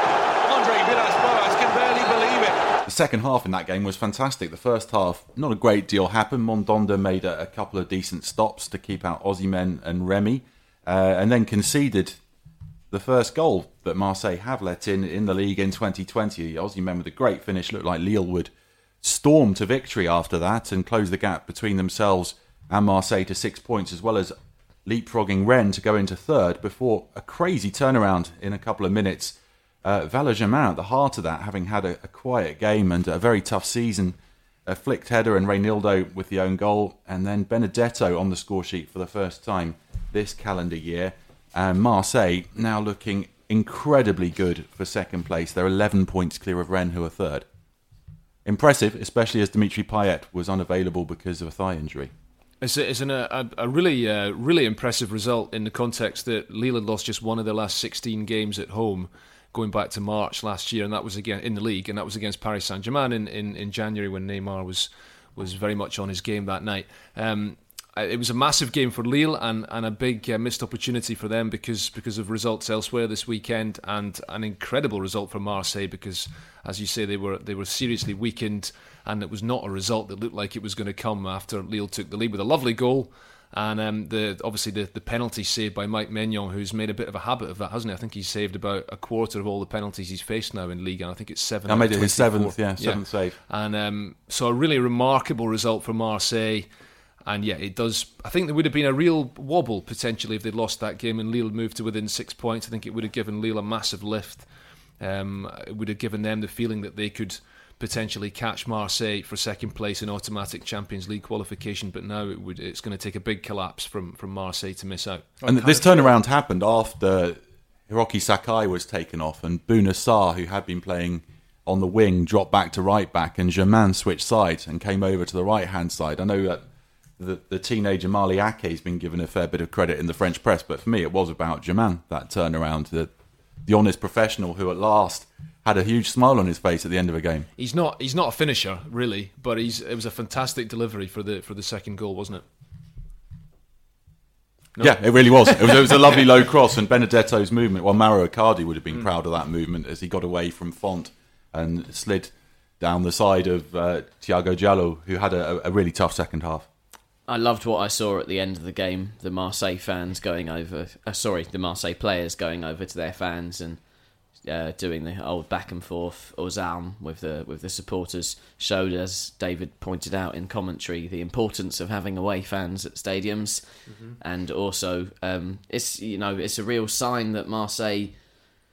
Andre Villas-Boas can barely believe it. The second half in that game was fantastic. The first half, not a great deal happened. Mandanda made a, a couple of decent stops to keep out Osimhen and Remy, uh, and then conceded the first goal that Marseille have let in in the league in 2020. Osimhen with a great finish, looked like Lille would storm to victory after that and close the gap between themselves and Marseille to six points, as well as leapfrogging Rennes to go into third before a crazy turnaround in a couple of minutes. Uh, Valère-Germain at the heart of that, having had a, a quiet game and a very tough season, a flicked header and Reinildo with the own goal, and then Benedetto on the score sheet for the first time this calendar year. And Marseille now looking incredibly good for second place. They're 11 points clear of Rennes, who are third. Impressive, especially as Dimitri Payet was unavailable because of a thigh injury. It's, a, it's an, a, a really, uh, really impressive result in the context that had lost just one of their last 16 games at home, going back to March last year, and that was again in the league, and that was against Paris Saint Germain in, in, in January when Neymar was was very much on his game that night. Um, it was a massive game for Lille and, and a big uh, missed opportunity for them because because of results elsewhere this weekend and an incredible result for Marseille because as you say they were they were seriously weakened and it was not a result that looked like it was going to come after Lille took the lead with a lovely goal. And um, the obviously the, the penalty saved by Mike Maignan who's made a bit of a habit of that hasn't he? I think he's saved about a quarter of all the penalties he's faced now in league and I think it's seven I made it his seventh, yeah, seventh save. and um, so a really remarkable result for Marseille. And yeah, it does. I think there would have been a real wobble potentially if they'd lost that game and Lille moved to within six points. I think it would have given Lille a massive lift. Um, it would have given them the feeling that they could potentially catch Marseille for second place in automatic Champions League qualification. But now it would. It's going to take a big collapse from from Marseille to miss out. And this turnaround happened after Hiroki Sakai was taken off and Bouna Sarr, who had been playing on the wing, dropped back to right back, and Germain switched sides and came over to the right hand side. I know that the, the teenager Marley Ake has been given a fair bit of credit in the French press, but for me, it was about Germain, that turnaround, the, the honest professional who at last had a huge smile on his face at the end of a game. He's not. He's not a finisher really, but he's. It was a fantastic delivery for the for the second goal, wasn't it? Yeah, it really was. It was, it was a lovely low cross, and Benedetto's movement. Well, Mauro Icardi would have been proud of that movement as he got away from Font and slid down the side of uh, Tiago Djaló, who had a, a really tough second half. I loved what I saw at the end of the game. The Marseille fans going over, uh, sorry, the Marseille players going over to their fans and uh, doing the old back and forth armes with the with the supporters showed, as David pointed out in commentary, the importance of having away fans at stadiums, mm-hmm. and also um, it's you know it's a real sign that Marseille